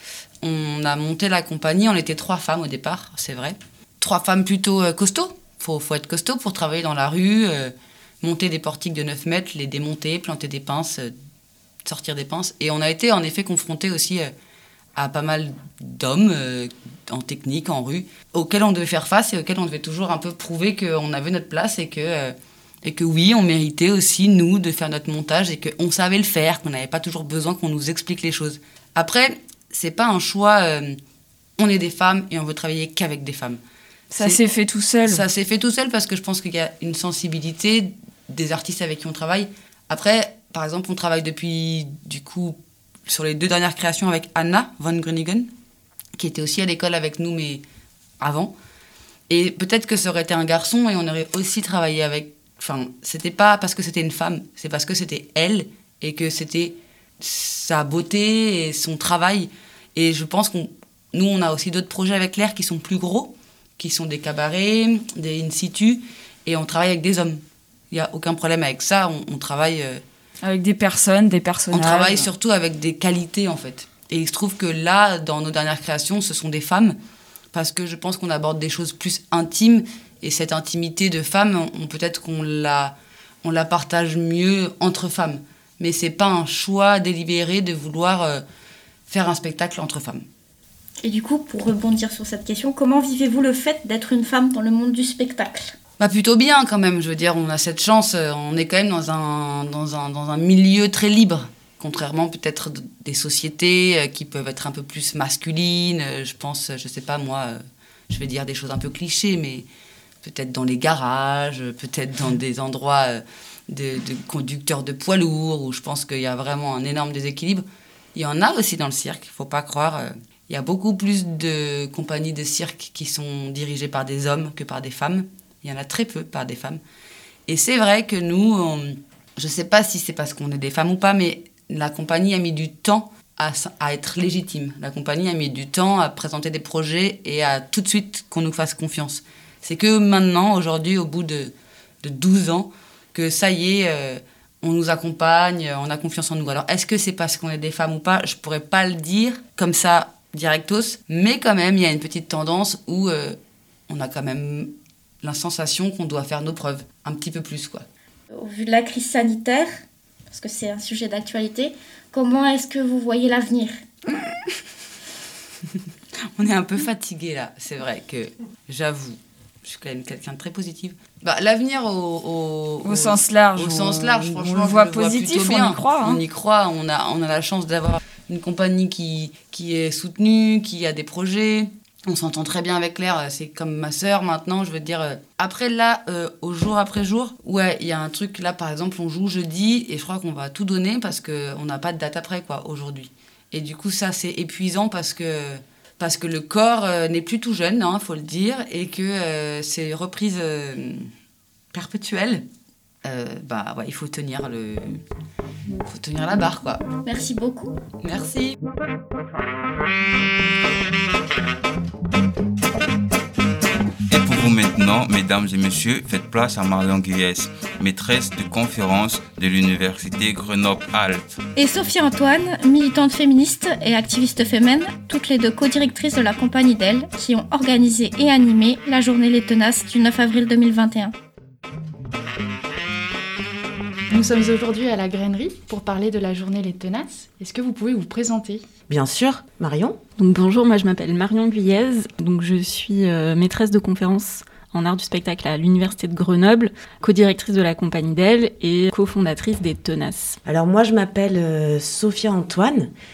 on a monté la compagnie, on était trois femmes au départ, c'est vrai. Trois femmes plutôt euh, costauds. Faut, faut être costaud pour travailler dans la rue, euh, monter des portiques de 9 mètres, les démonter, planter des pinces, euh, sortir des pinces. Et on a été en effet confrontés aussi à pas mal d'hommes en technique, en rue, auxquels on devait faire face et auxquels on devait toujours un peu prouver qu'on avait notre place et que, et que oui, on méritait aussi, nous, de faire notre montage et qu'on savait le faire, qu'on n'avait pas toujours besoin qu'on nous explique les choses. Après, c'est pas un choix. Euh, on est des femmes et on veut travailler qu'avec des femmes. Ça s'est fait tout seul. Ça s'est fait tout seul parce que je pense qu'il y a une sensibilité des artistes avec qui on travaille. Après, par exemple, on travaille depuis, du coup, sur les deux dernières créations avec Anna von Grunigen, qui était aussi à l'école avec nous, mais avant. Et peut-être que ça aurait été un garçon et on aurait aussi travaillé avec. Enfin, c'était pas parce que c'était une femme, c'est parce que c'était elle et que c'était sa beauté et son travail. Et je pense qu'on nous, on a aussi d'autres projets avec l'air qui sont plus gros, qui sont des cabarets, des in situ, et on travaille avec des hommes. Il n'y a aucun problème avec ça. On, travaille. Euh, avec des personnes, des personnages. On travaille surtout avec des qualités, en fait. Et il se trouve que là, dans nos dernières créations, ce sont des femmes, parce que je pense qu'on aborde des choses plus intimes, et cette intimité de femmes, on, peut-être qu'on la, on la partage mieux entre femmes mais c'est pas un choix délibéré de vouloir euh, faire un spectacle entre femmes. Et du coup, pour rebondir sur cette question, comment vivez-vous le fait d'être une femme dans le monde du spectacle? Bah plutôt bien quand même, je veux dire, on a cette chance, euh, on est quand même dans un, dans un, dans un milieu très libre, contrairement peut-être des sociétés euh, qui peuvent être un peu plus masculines, je pense, je sais pas moi, je vais dire des choses un peu clichés, mais peut-être dans les garages, peut-être dans des endroits de, conducteurs de poids lourds, où je pense qu'il y a vraiment un énorme déséquilibre. Il y en a aussi dans le cirque, il faut pas croire. Euh, il y a beaucoup plus de compagnies de cirque qui sont dirigées par des hommes que par des femmes. Il y en a très peu par des femmes. Et c'est vrai que nous, je ne sais pas si c'est parce qu'on est des femmes ou pas, mais la compagnie a mis du temps à, être légitime. La compagnie a mis du temps à présenter des projets et à tout de suite qu'on nous fasse confiance. C'est que maintenant, aujourd'hui, au bout de, de 12 ans, que ça y est, euh, on nous accompagne, on a confiance en nous. Alors, est-ce que c'est parce qu'on est des femmes ou pas? Je pourrais pas le dire comme ça directos, mais quand même, il y a une petite tendance où euh, on a quand même la sensation qu'on doit faire nos preuves, un petit peu plus, quoi. Au vu de la crise sanitaire, parce que c'est un sujet d'actualité, comment est-ce que vous voyez l'avenir? On est un peu fatigué là, c'est vrai que j'avoue je suis quand même quelqu'un de très positif. Bah, L'avenir au, au, sens large. Au sens large, franchement. On le voit positif, on y croit. Hein. On y croit, on a, on a la chance d'avoir une compagnie qui, qui est soutenue, qui a des projets. On s'entend très bien avec Claire, c'est comme ma sœur maintenant, je veux dire. Euh, après là, euh, au jour après jour, ouais, il y a un truc là, par exemple, on joue jeudi et je crois qu'on va tout donner parce qu'on n'a pas de date après, quoi, aujourd'hui. Et du coup, ça, c'est épuisant parce que parce que le corps euh, n'est plus tout jeune, il hein, faut le dire, et que euh, ces reprises euh, perpétuelles, bah ouais, il faut tenir le, faut tenir la barre quoi. Merci beaucoup. Merci. Maintenant, mesdames et messieurs, faites place à Marion Guyès, maîtresse de conférence de l'université Grenoble-Alpes. Et Sophie Antoine, militante féministe et activiste féminine, toutes les deux co-directrices de la compagnie d'elle, qui ont organisé et animé la journée Les Tenaces du 9 avril 2021. Nous sommes aujourd'hui à la grainerie pour parler de la journée Les Tenaces. Est-ce que vous pouvez vous présenter? Bien sûr, Marion? Donc bonjour, moi je m'appelle Marion Guyez, donc je suis euh, maîtresse de conférence en art du spectacle à l'université de Grenoble, co-directrice de la compagnie d'elle et cofondatrice des Tenaces. Alors moi je m'appelle euh, Sophia Antoine.